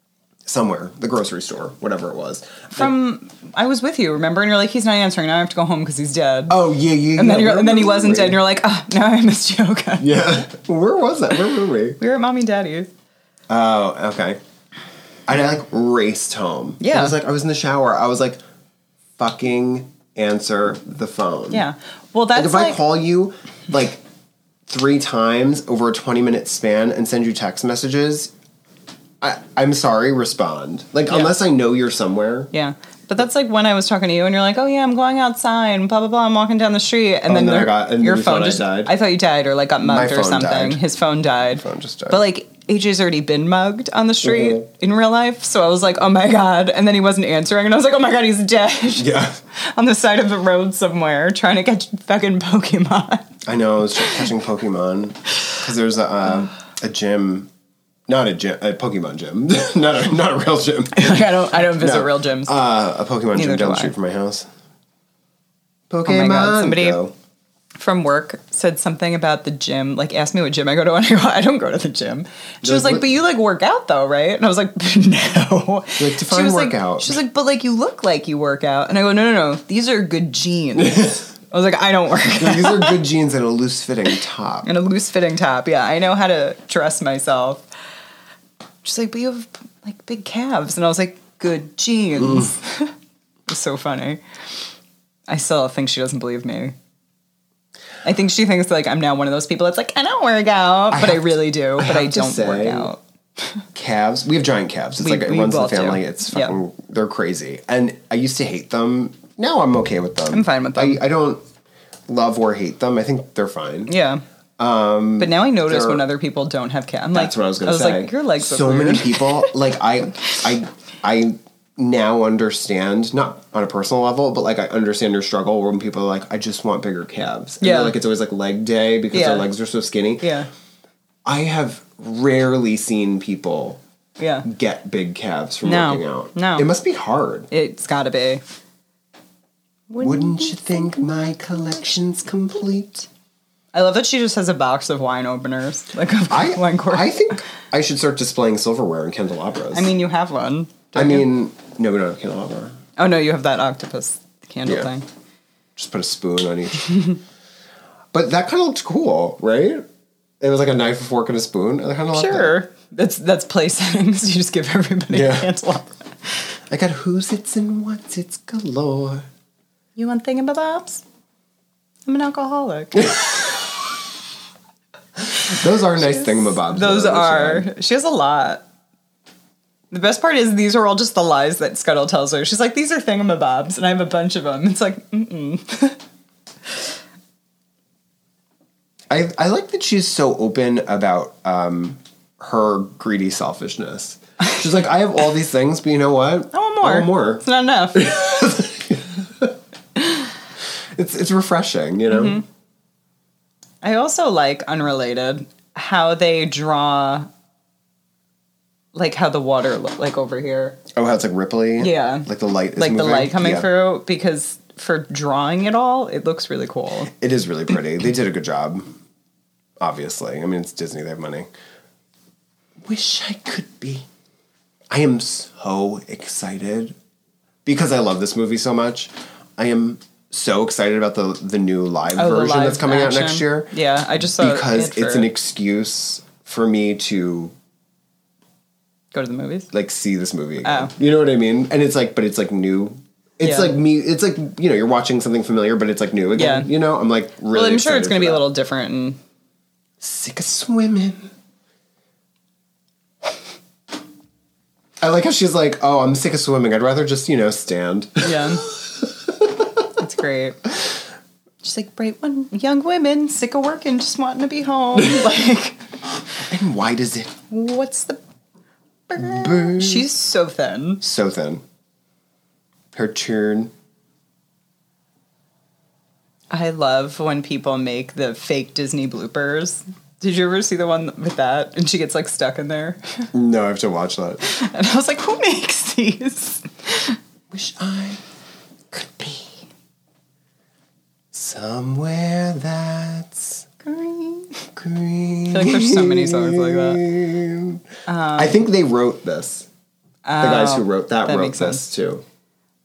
somewhere, the grocery store, whatever it was. From I was with you, remember? And you're like, he's not answering. Now I have to go home because he's dead. oh yeah, yeah. and then you're, and then he wasn't dead. And you're like, oh, now I missed yoga. yeah. Where was that? Where were we? We were at mommy and daddy's. Oh, okay. And I like raced home. Yeah. I was like, I was in the shower. I was like, fucking answer the phone. Yeah. Well, Like that's if like, I call you like three times over a 20 minute span and send you text messages, I, I'm sorry, respond. Like, unless I know you're somewhere. yeah. But that's like when I was talking to you, and you're like, "Oh yeah, I'm going outside, and blah blah blah. I'm walking down the street, and then, Oh, and then I there- got- and your you phone thought I just died. I thought you died, or like got mugged or phone something. died. His phone died. phone just died. But like AJ's already been mugged on the street Mhm. in real life, so I was like, "Oh my god!" And then he wasn't answering, and I was like, "Oh my god, he's dead." Yeah. on the side of the road somewhere trying to catch fucking Pokemon. I know, I was just catching Pokemon. Because there's a, uh, a gym. Not a gym, a Pokemon gym. not, a, not a real gym. like I don't I don't visit No. real gyms. Uh, a Pokemon Neither gym down do the street I. Oh from my house. my Pokemon. God, somebody- Go. From work said something about the gym, like asked me what gym I go to and I go, I don't go to the gym. She was like, like, "What- But you like work out though, right? And I was like, No. You're like, "Define she was workout." Like, she was like, But like you look like you work out and I go, No, no, no, these are good jeans. I was like, I don't work out. These are good jeans and a loose fitting top. And a loose fitting top. Yeah, I know how to dress myself. She's like, But you have like big calves and I was like, Good jeans. it was so funny. I still think she doesn't believe me. I think she thinks like I'm now one of those people that's like, I don't work out, but I really do, but I have to don't work say- out. calves. We have giant calves. It's We- like it we runs in the both do. family. It's Yep. fucking. They're crazy. And I used to hate them. Now I'm okay with them. I'm fine with them. I, I don't love or hate them. I think they're fine. Yeah. Um, but now I notice there- when other people don't have calves. I'm That's like, what I was gonna I was say. like, your legs So look many weird. people. Like I, I, I now understand not on a personal level, but like I understand your struggle when people are like, I just want bigger calves. And they're Yeah. Like it's always like leg day because Yeah. their legs are so skinny. Yeah. I have rarely seen people Yeah. get big calves from No. working out. No. It must be hard. It's gotta be. Wouldn't you think my collection's complete? I love that she just has a box of wine openers. Like of I wine corks. I think I should start displaying silverware in candelabras. I mean, you have one. I don't you? mean, no, we don't have candelabra. oh no, you have that octopus candle Yeah. thing. Just put a spoon on each. but that kind of looked cool, right? It was like a knife, a fork, and a spoon. I kind of liked Sure, that's that's play settings. You just give everybody Yeah. a candelabra. that. I got who's it's and what's it's galore. You want thingamabobs? I'm an alcoholic. Those are nice thingamabobs. Those though, that she are. She has a lot. The best part is these are all just the lies that Scuttle tells her. She's like, these are thingamabobs, and I have a bunch of them. It's like, "Mm, mm-mm. had. I, I like that she's so open about um, her greedy selfishness. She's like, I have all these things, but you know what? I want more. I want more. It's not enough. It's it's refreshing, you know. Mm-hmm. I also like unrelated how they draw, like how the water look like over here, Oh, how it's like ripply. Yeah. like the light. Is like the moving? light coming Yeah. through. Because for drawing it all, it looks really cool. It is really pretty. they did a good job. Obviously, I mean it's Disney. They have money. Wish I could be. I am so excited because I love this movie so much. I am so excited about the the new live Oh, the version live that's coming action. out next year Yeah, I just saw because it it's for- an excuse for me to go to the movies. like see this movie again. Oh. You know what I mean? And it's like, but it's like new. It's Yeah. like me. It's like you know, you're watching something familiar, but it's like new again. Yeah. You know, I'm like really. Well, I'm sure excited it's going for to be a that. little different. And sick of swimming. I like how she's like, oh, I'm sick of swimming. I'd rather just you know stand. yeah, it's great. She's like, bright one, young women, sick of working, just wanting to be home. like, and why does it what's the burn? She's so thin. so thin? Her turn. I love when people make the fake Disney bloopers. Did you ever see the one with that? And she gets like stuck in there. No, I have to watch that. And I was like, who makes these? Wish I could be somewhere that's Green. green. I feel like there's so many songs like that. Um, I think they wrote this. the guys who wrote that, Oh, that wrote makes this too.